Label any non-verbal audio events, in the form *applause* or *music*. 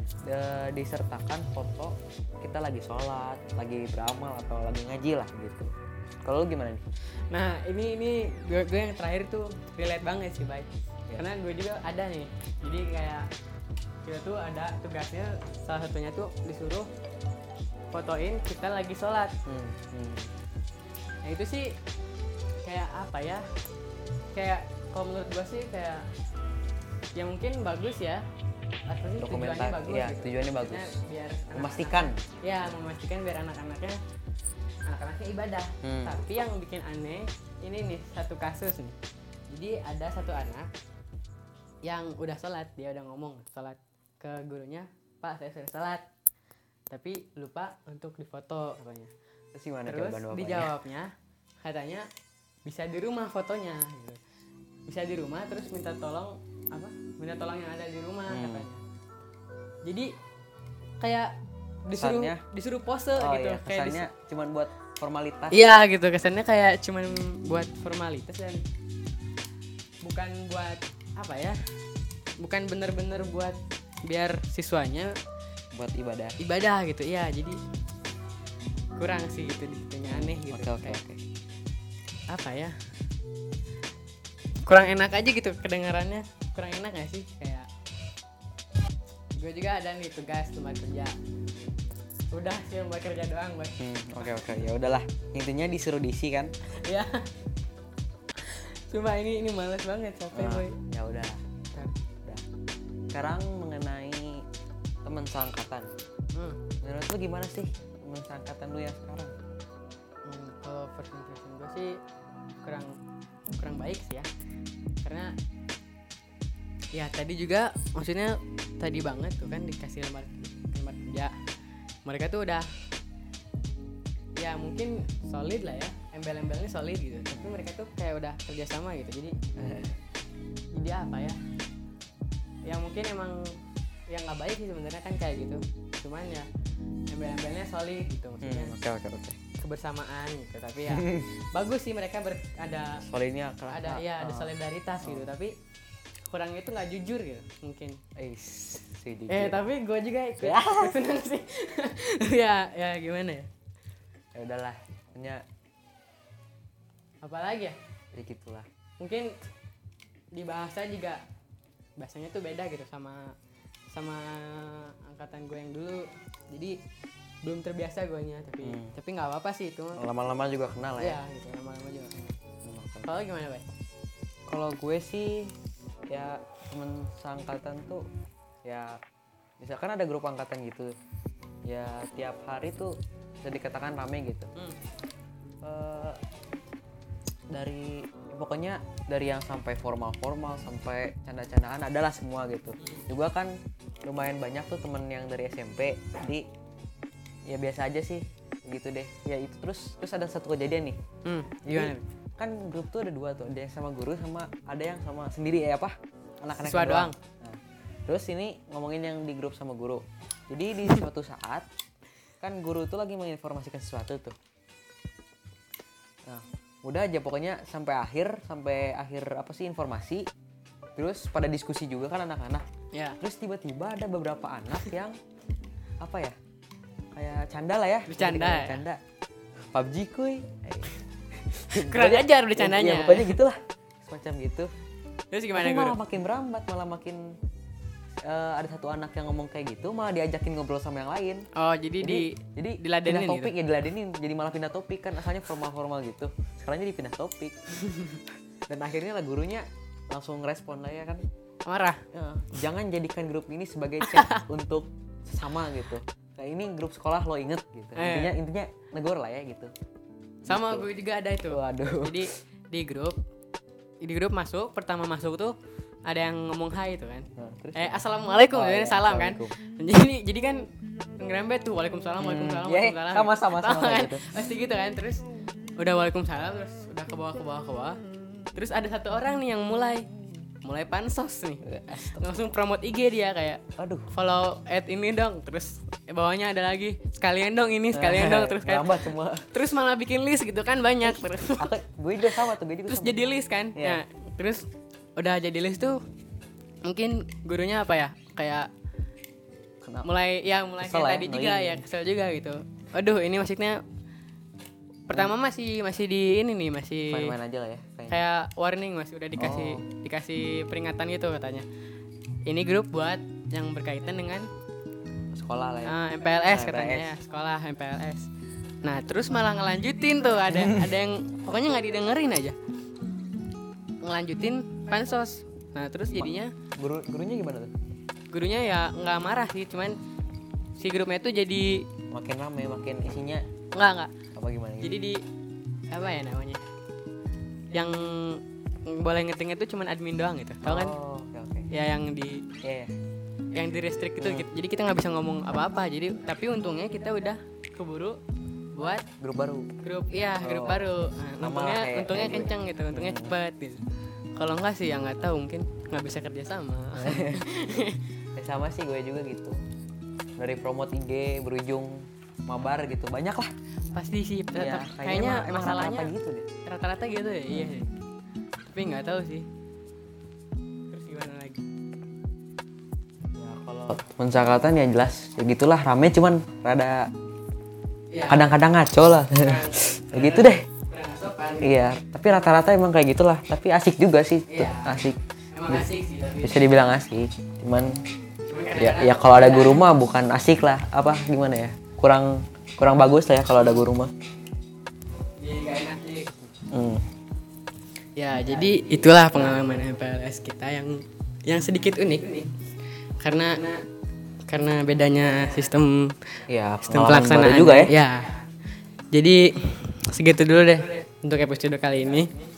eh, disertakan foto kita lagi sholat lagi beramal atau lagi ngaji lah gitu kalau lu gimana nih nah ini ini gue, gue yang terakhir tuh relate banget sih baik Iya. karena gue juga ada nih jadi kayak kita tuh ada tugasnya salah satunya tuh disuruh fotoin kita lagi sholat hmm, hmm. Nah itu sih kayak apa ya? Kayak kalau menurut gua sih kayak ya mungkin bagus ya. Apa sih Dokumenta- tujuannya bagus? iya, gitu. tujuannya bagus. Maksudnya Biar anak-anak- memastikan ya memastikan biar anak-anaknya anak-anaknya ibadah. Hmm. Tapi yang bikin aneh ini nih satu kasus nih. Jadi ada satu anak yang udah sholat dia udah ngomong sholat ke gurunya pak saya sudah sholat tapi lupa untuk difoto katanya terus gimana Terus jawaban bapaknya? dijawabnya katanya bisa di rumah fotonya gitu. Bisa di rumah terus minta tolong apa? Minta tolong yang ada di rumah Hmm. katanya. Jadi kayak disuruh Kesannya- disuruh pose oh gitu iya kayak dis- kesannya cuman buat formalitas Iya gitu kesannya kayak cuman buat formalitas dan bukan buat apa ya? Bukan bener-bener buat biar siswanya buat ibadah ibadah gitu. Iya, jadi kurang sih gitu ditanya aneh gitu. oke oke Kayak- oke apa ya kurang enak aja gitu kedengarannya kurang enak gak sih kayak gue juga ada nih tugas tempat kerja udah sih buat kerja doang *laughs* buat Hmm, oke oke ya udahlah intinya disuruh diisi kan ya cuma ini ini males banget capek Nah, boy ya udah udah sekarang mengenai teman seangkatan hmm. Menurut lu gimana sih temen seangkatan lu yang sekarang? Hmm, kalau first impression gue sih kurang kurang baik sih ya karena ya tadi juga maksudnya tadi banget tuh kan dikasih lembar lembar kerja mereka tuh udah ya mungkin solid lah ya embel-embelnya solid gitu tapi mereka tuh kayak udah Eh, kerjasama gitu jadi jadi apa ya ya mungkin emang yang nggak baik sih sebenarnya kan kayak gitu cuman ya embel-embelnya solid gitu maksudnya oke oke oke kebersamaan gitu tapi ya bagus sih mereka ber, ada solidnya kelak eh, ada ya ah. ada solidaritas gitu tapi kurangnya itu nggak jujur gitu mungkin eh si DJ. eh tapi gue juga ikut *laughs* ikut seneng sih ya ya gimana ya ya udahlah hanya apalagi ya ya gitulah mungkin di bahasa juga bahasanya tuh beda gitu sama sama angkatan gue yang dulu jadi belum terbiasa guanya tapi tapi nggak apa-apa sih itu mah. lama-lama juga kenal ya ya gitu lama-lama juga kalau gimana bay kalau gue sih ya temen seangkatan tuh ya misalkan ada grup angkatan gitu ya tiap hari tuh bisa dikatakan rame gitu Hmm. Eh, dari pokoknya dari yang sampai formal-formal sampai canda-candaan adalah semua gitu juga kan lumayan banyak tuh temen yang dari SMP jadi ya biasa aja sih gitu deh ya itu terus terus ada satu kejadian nih hmm, Jadi, gimana Bay? kan grup tuh ada dua tuh ada yang sama guru sama ada yang sama sendiri ya apa anak-anak Siswa doang. Nah, terus ini ngomongin yang di grup sama guru jadi di suatu saat kan guru tuh lagi menginformasikan sesuatu tuh nah udah aja pokoknya sampai akhir sampai akhir apa sih informasi terus pada diskusi juga kan anak-anak ya terus tiba-tiba ada beberapa anak yang apa ya kayak canda lah ya Bercanda ya? canda PUBG kuy Kurang ajar bercandanya. ya, pokoknya gitulah semacam gitu terus gimana Tapi guru malah makin berambat malah makin eh, ada satu anak yang ngomong kayak gitu malah diajakin ngobrol sama yang lain oh jadi, di jadi diladenin pindah topik gitu ya diladenin jadi malah pindah topik kan asalnya formal formal gitu sekarang jadi pindah *laughs* topik dan akhirnya lah gurunya langsung respon lah ya kan marah Ya, jangan jadikan grup ini sebagai *laughs* chat untuk sesama gitu. Nah ini grup sekolah lo inget gitu. Eh. Intinya intinya negor lah ya gitu. sama gue juga ada itu Waduh. jadi di grup di grup masuk pertama masuk tuh ada yang ngomong hai itu kan Nah, terus eh assalamualaikum oh, Oh, iya, salam kan *laughs* jadi jadi kan ngerembet tuh waalaikumsalam waalaikumsalam iya, iya, waalaikumsalam sama, sama, Tau sama kayak kan? gitu. pasti gitu kan terus udah waalaikumsalam terus udah ke bawah ke bawah ke bawah terus ada satu orang nih yang mulai mulai pansos nih langsung promote IG dia kayak Aduh. follow at ini dong terus bawahnya ada lagi sekalian dong ini sekalian dong terus kayak Nambah semua. terus malah bikin list gitu kan banyak terus Aku, gue juga sama tuh. Gue juga terus sama. jadi list kan Iya. Nah, terus udah jadi list tuh mungkin gurunya apa ya kayak Kenapa? mulai ya mulai Kesel kayak ya, tadi mulai juga ini. ya kesel juga gitu aduh ini maksudnya pertama masih masih di ini nih masih Main-main aja lah ya. Kayaknya. kayak warning masih udah dikasih Oh. dikasih peringatan gitu katanya ini grup buat yang berkaitan dengan Sekolah lah ya. ah, MPLS MPLS. katanya ya, sekolah MPLS nah terus malah ngelanjutin tuh ada ada yang pokoknya nggak didengerin aja ngelanjutin pansos nah terus jadinya Guru gurunya gimana tuh? gurunya ya nggak marah sih cuman si grupnya tuh jadi Makin rame, makin isinya nggak nggak apa gimana? gitu? jadi di apa ya namanya yang boleh ngetingnya tuh cuman admin doang gitu tau kan Oh, oke oke. ya yang di Iya. iya. yang di restrict gitu, gitu. jadi kita nggak bisa ngomong apa-apa jadi tapi untungnya kita udah keburu buat Grup baru. grup iya grup baru Nah, Sama untungnya kayak- untungnya kayak gue. kenceng gitu untungnya cepet gitu kalau enggak sih ya nggak tahu mungkin nggak bisa kerja *laughs* sama Ya, sama sih gue juga gitu. Dari promote IG berujung mabar gitu banyak lah. pasti sih Iya, tetap- kayaknya emang- emang masalahnya rata-rata gitu deh. rata-rata gitu ya iya sih. tapi nggak tahu sih terus gimana lagi Ya, kalau mensangkatan ya jelas ya gitulah rame cuman rada Ya. kadang-kadang ngaco lah ya *laughs* gitu deh kurang sopan iya tapi rata-rata emang kayak gitulah tapi asik juga sih Iya. asik emang asik sih tapi bisa dibilang asik cuman cuman ya, kadang-kadang ya kalau ada guru mah bukan asik lah apa gimana ya kurang kurang bagus lah ya kalau ada guru mah jadi nggak enak sih. hmm. Ya, jadi itulah pengalaman MPLS kita yang yang sedikit unik. Karena karena bedanya sistem ya sistem pengalaman baru pelaksanaan juga ya Jadi segitu dulu deh untuk episode kali ini.